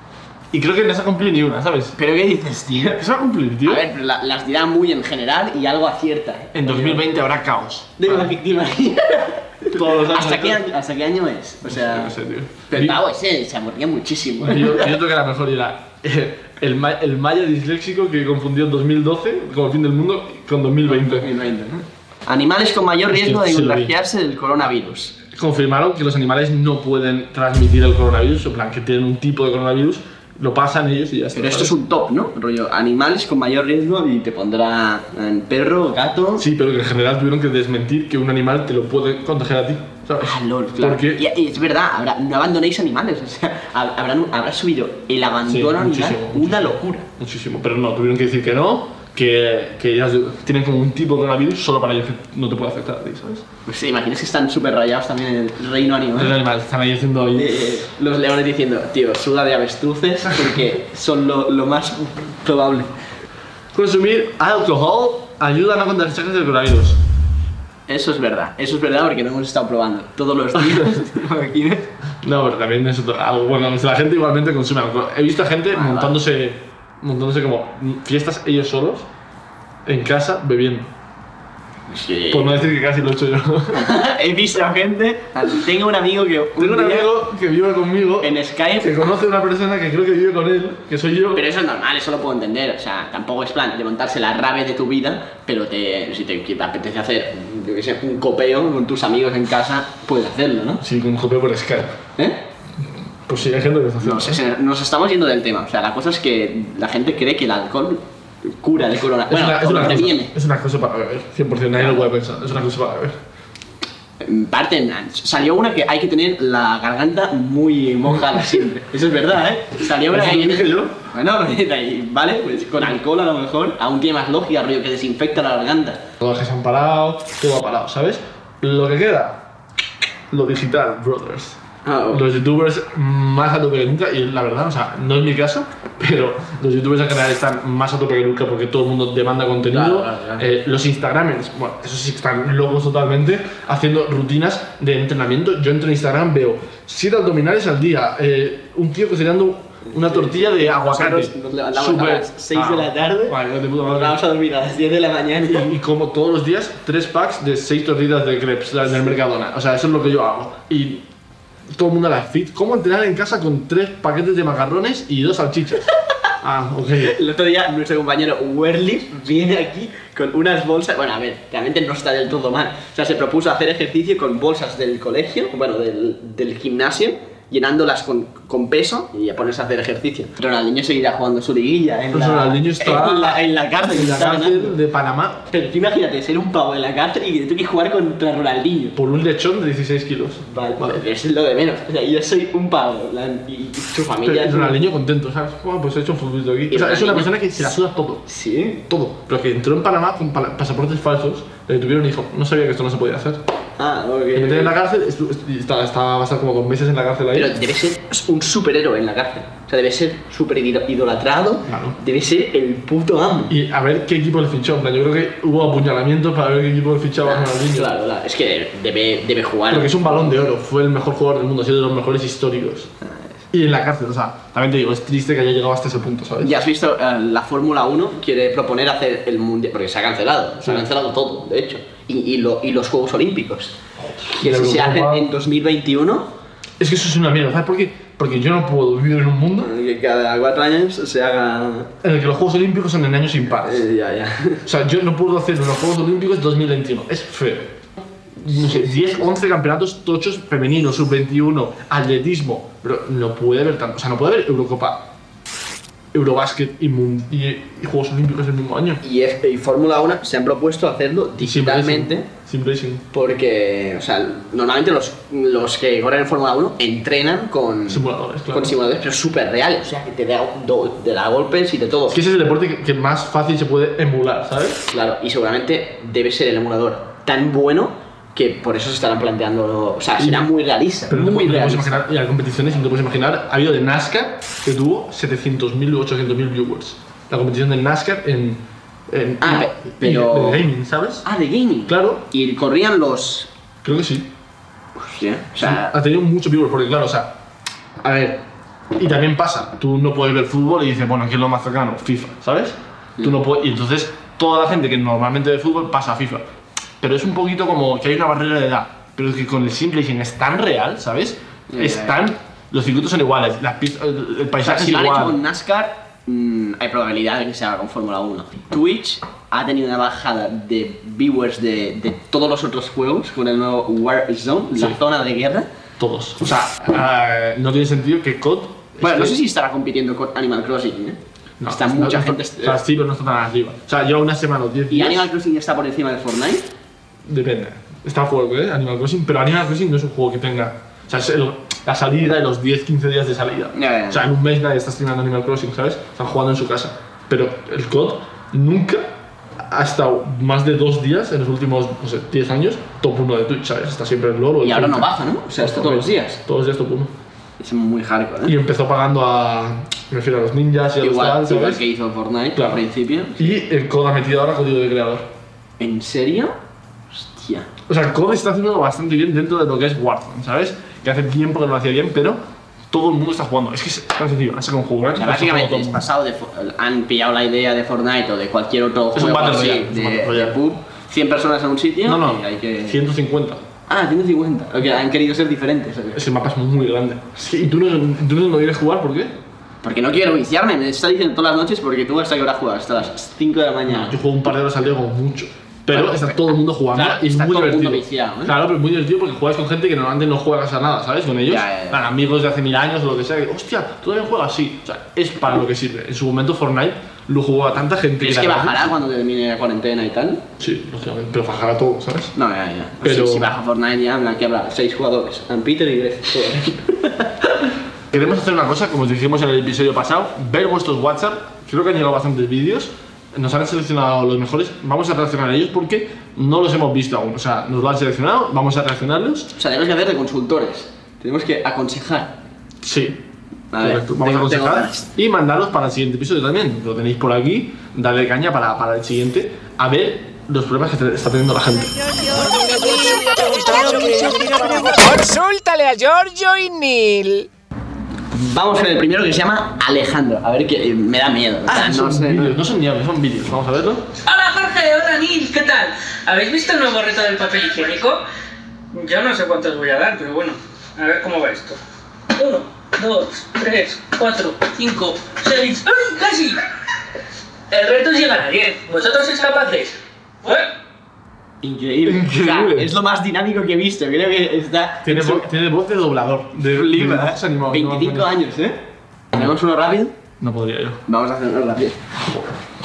y creo que no se ha cumplido ni una, ¿sabes? ¿pero qué dices, tío? ¿Qué se va a cumplir, tío? A ver, pero la- las dirá muy en general y algo acierta. ¿eh? en 2020 habrá caos. ¿Te imagi- te imaginas? Todos los años. ¿Hasta qué, año, ¿Hasta qué año es? O sea, Yo no sé, tío. pero el Yo- pavo ese se aburría muchísimo. ¿eh? Yo, yo creo que era mejor y era eh, el, ma- el maya disléxico que confundió 2012 como el fin del mundo con 2020. 2020, ¿no? Animales con mayor riesgo de Sí, sí lo vi. contagiarse del coronavirus. Confirmaron que los animales no pueden transmitir el coronavirus, en plan que tienen un tipo de coronavirus, lo pasan ellos y ya está. Pero esto es ¿sabes? un top, ¿no? Rollo, animales con mayor riesgo y te pondrá eh, perro, gato. Sí, pero que en general tuvieron que desmentir que un animal te lo puede contagiar a ti, ¿sabes? Ah, lol, claro. Porque Y, y es verdad, habrá- no abandonéis animales. O sea, hab- habrán, habrá subido el Sí, abandono animal muchísimo, una muchísimo. locura. Muchísimo, pero no, tuvieron que decir que no, que, que ya tienen como un tipo de coronavirus solo para ellos que no te puede afectar a ti, ¿sabes? Pues te imaginas que están súper rayados también en el reino Los animal. animales están ahí haciendo ahí- Eh, los leones diciendo, tío, suda de avestruces porque son lo, lo más probable. Consumir alcohol ayuda a no contagiarse del coronavirus. Eso es verdad, eso es verdad porque lo hemos estado probando todos los días. ¿Te imaginas? No, pero también es otro- algo bueno. o sea, La gente igualmente consume alcohol. He visto gente Vale, montándose, montándose como fiestas ellos solos en casa bebiendo. Sí. Por Pues no decir que casi lo he hecho yo. He visto gente. Tengo un amigo que. un Tengo un día amigo que vive conmigo, En que Skype. conoce a una persona que creo que vive con él, que soy yo. Pero eso es normal, eso lo puedo entender. O sea, tampoco es plan de montarse la rave de tu vida, pero te, si te, te apetece hacer, yo qué sé, un copeo con tus amigos en casa, puedes hacerlo, ¿no? Sí, con un jopeo por Skype. ¿Eh? Pues sí, hay gente que está haciendo. No sé, se- nos estamos yendo del tema. O sea, la cosa es que la gente cree que el alcohol cura el Es, coronavirus. una, es, Bueno, una o cosa, previene. es una cosa para beber, 100%, nadie lo puede pensar, es una cosa para beber. En parte, en- salió una que hay que tener la garganta muy mojada siempre. Eso es verdad, ¿eh? Salió una que hay ¿Eso que lo dije yo? Bueno, ahí, vale, pues con alcohol a lo mejor aún tiene más lógica, rollo que desinfecta la garganta. Todos que se han parado, todo ha parado, ¿sabes? Lo que queda, lo digital, brothers. Ah, oh. Los youtubers más a tope que nunca, y la verdad, o sea, no es mi caso, pero los youtubers en general están más a tope que nunca porque todo el mundo demanda Claro, contenido. claro, claro. Eh, los instagramers, bueno, esos sí que están locos totalmente, haciendo rutinas de entrenamiento. Yo entro en Instagram, veo 7 abdominales al día, eh, un tío cocinando una tortilla de aguacate. Ah, Nosotros nos levantamos a las seis de la tarde, Vale, no te puta madre. Vamos a dormir a las 10 de la mañana. Y- Y como todos los días, tres packs de seis tortillas de crepes las del Mercadona. O sea, eso es lo que yo hago. Y todo el mundo a la fit. ¿Cómo entrenar en casa con tres paquetes de macarrones y dos salchichas? ah, ok. El otro día nuestro compañero Werly viene aquí con unas bolsas. Bueno, a ver, realmente no está del todo mal. O sea, se propuso hacer ejercicio con bolsas del colegio, bueno, del, del gimnasio, llenándolas con, con peso y a ponerse a hacer ejercicio. Pero Ronaldinho seguirá jugando su liguilla en, Pues la, Ronaldinho está- en la en la cárcel. En la está cárcel ganando. de Panamá Pero tú imagínate ser un pavo en la cárcel y que te toque jugar contra Ronaldinho. por un lechón de 16 kilos. Vale, es lo de menos. O sea, yo soy un pavo. la- y, y su Pero familia. es un aleño contento, ¿sabes? Bueno, pues he hecho un futbolito aquí. Y O sea, es una Ronaldinho- persona que se la suda todo. Sí. Todo. Pero que entró en Panamá con pala- pasaportes falsos, le detuvieron y dijo, no sabía que esto no se podía hacer. Ah, Le metieron en la eh? ok. cárcel estu- estu- y estaba, estaba- va a estar como dos meses en la cárcel ahí. Pero debe ser un superhéroe en la cárcel. O sea, debe ser super ido- idolatrado. Claro. Debe ser el puto amo. Y a ver qué equipo le fichó. En plan, yo creo que hubo apuñalamientos para ver qué equipo le fichaba a Ronaldinho. Claro, claro. Es que debe, debe jugar. Porque es un balón de oro. Fue el mejor jugador del mundo, ha sido de los mejores históricos. y en la cárcel. O sea, también te digo, es triste que haya llegado hasta ese punto, ¿sabes? Ya has visto, eh, la Fórmula 1 quiere proponer hacer el mundial, porque se ha cancelado, se ha Sí. cancelado todo, de hecho. Y, y lo- y los Juegos Olímpicos, que Pero si se Europa- hacen en 2021, Es que eso es una mierda, ¿sabes por qué? Porque yo no puedo vivir en un mundo que cada cuatro años se haga... en el que los Juegos Olímpicos son en años impares. eh, ya, ya. O sea, yo no puedo hacer los Juegos Olímpicos 2021. Es feo. No sé, 10, 11 campeonatos tochos femeninos, sub-21, atletismo. Pero no puede haber tanto. O sea, no puede haber Eurocopa, Eurobásquet y, mun- y- y Juegos Olímpicos el mismo año. Y, F- y Fórmula 1 se han propuesto hacerlo digitalmente. Sin racing. Porque, o sea, normalmente los, los que corren en Fórmula 1 entrenan con Simuladores, claro. con simuladores, pero súper reales. O sea, que te da, do- te da golpes y de todo. Es que ese es el deporte que, que más fácil se puede emular, ¿sabes? Claro, y seguramente debe ser el emulador tan bueno que por eso se estarán planteando. O sea, será muy realista. Pero no te muy puedes- no te puedes realista. imaginar, y a competiciones, no te puedes imaginar, ha habido de NASCAR que tuvo 700.000 u 800.000 viewers. La competición de NASCAR en. en Ah, y- pe- pero- y de gaming, ¿sabes? Ah, de gaming. Claro, Y corrían los. creo que sí. Hostia, o sea, ha tenido mucho viewers, porque claro, o sea, a ver, y también pasa, tú no puedes ver fútbol y dices, bueno, aquí es lo más cercano, FIFA, ¿sabes? Tú no puedes, y entonces toda la gente que normalmente ve fútbol pasa a FIFA. Pero es un poquito como que hay una barrera de edad, pero es que con el simple dicen es tan real, ¿sabes? Ya, es ya. tan, los circuitos son iguales, las pist- el, el o sea, paisaje si lo es han hecho con igual. NASCAR, mm, hay probabilidad de que se haga con Fórmula 1. Twitch ha tenido una bajada de viewers de, de todos los otros juegos con el nuevo Warzone, la Sí. zona de guerra. Todos. O sea, eh, no tiene sentido que COD. Bueno, no esté- sé si estará compitiendo con Animal Crossing, ¿eh? No, está mucha gente. O sea, sí, pero no está tan arriba. O sea, lleva una semana o 10 ¿Y días. Animal Crossing está por encima de Fortnite? Depende. Está fuerte, ¿eh? Animal Crossing, pero Animal Crossing no es un juego que tenga. O sea, es el- la salida y los 10-15 días de salida. Ya, ya. O sea, en un mes nadie está streamando Animal Crossing, ¿sabes? Están jugando en su casa. Pero el COD nunca ha estado más de dos días en los últimos, no sé, 10 años top 1 de Twitch, ¿sabes? Está siempre el LOL o el Y ahora no Counter. baja, ¿no? O sea, está todos los días. Todos los días top 1. Es muy hardcore, Y ¿eh? empezó pagando a. Me refiero a los ninjas y a los Igual, tal, igual ¿sabes? que hizo Fortnite Claro. al principio. Y el COD ha metido ahora código de creador. ¿En serio? Hostia. O sea, COD está haciendo bastante bien dentro de lo que es Warzone, ¿sabes? Que hace tiempo que no lo hacía bien, pero todo el mundo está jugando. Es que es tan sencillo, han sacado un juego, ¿eh? O sea, Han sacado básicamente todo es el mundo. pasado de Fo- han pillado la idea de Fortnite o de cualquier otro Es un juego Battle así Royale, es un de, Battle Royale. de pub, 100 personas en un sitio No, no, y hay que... 150. Ah, 150. Ok, han querido ser diferentes. ok. Es que el mapa es muy grande. ¿Y tú no, tú no quieres jugar por qué? Porque no quiero viciarme, me está diciendo todas las noches porque tú hasta qué hora juegas, hasta las 5 de la mañana. Yo juego un par de horas al día como mucho. Pero Claro, está todo el mundo jugando claro, y es está muy todo el mundo divertido. viciado, ¿eh? Claro, pero es muy divertido porque juegas con gente que normalmente no juegas a nada, ¿sabes? Con ellos, Ya, ya, ya. Van amigos de hace mil años o lo que sea, que, hostia, ¿tú también juegas? Sí. O sea, es para lo que sirve. En su momento Fortnite lo jugó a tanta gente ¿Crees la que verdad- bajará cuando termine la cuarentena y tal? Sí, lógicamente, pero bajará todo, ¿sabes? No, ya, ya. Pero- Si, si baja Fortnite ya, habrá que habrá 6 jugadores. And Peter y Greg. Queremos hacer una cosa, como os dijimos en el episodio pasado, ver vuestros WhatsApp. Creo que han llegado bastantes vídeos. Nos han seleccionado los mejores. Vamos a reaccionar a ellos porque no los hemos visto aún. O sea, nos lo han seleccionado, vamos a reaccionarlos. o sea, tenemos que hacer de consultores. Tenemos que aconsejar. Sí. A ver, Correcto. tengo- Vamos a tengo aconsejar. ganas. Y mandarlos para el siguiente episodio también. Lo tenéis por aquí. Dale caña para, para el siguiente. A ver los problemas que te- está teniendo la gente. Consúltale a Giorgio y Neil. Vamos con el primero que se llama Alejandro. A ver, que eh, me da miedo. O sea, no son sé. vídeos, no son ni audios, son vídeos. Vamos a verlo. Hola Jorge, hola Nil, ¿qué tal? ¿Habéis visto el nuevo reto del papel higiénico? Yo no sé cuántos voy a dar, pero bueno, a ver cómo va esto. Uno, dos, tres, cuatro, cinco, seis, ¡ay, casi! El reto es llegar a 10. ¿Vosotros sois capaces? ¿Eh? Increíble. O sea, Increíble. es lo más dinámico que he visto. Creo que está. Tiene, es un- vo- tiene voz de doblador. De, de Flipa, dibujos ¿eh? animados. No, 25 no, no. años, ¿eh? ¿Tenemos uno rápido? No podría yo. Vamos a hacer uno rápido.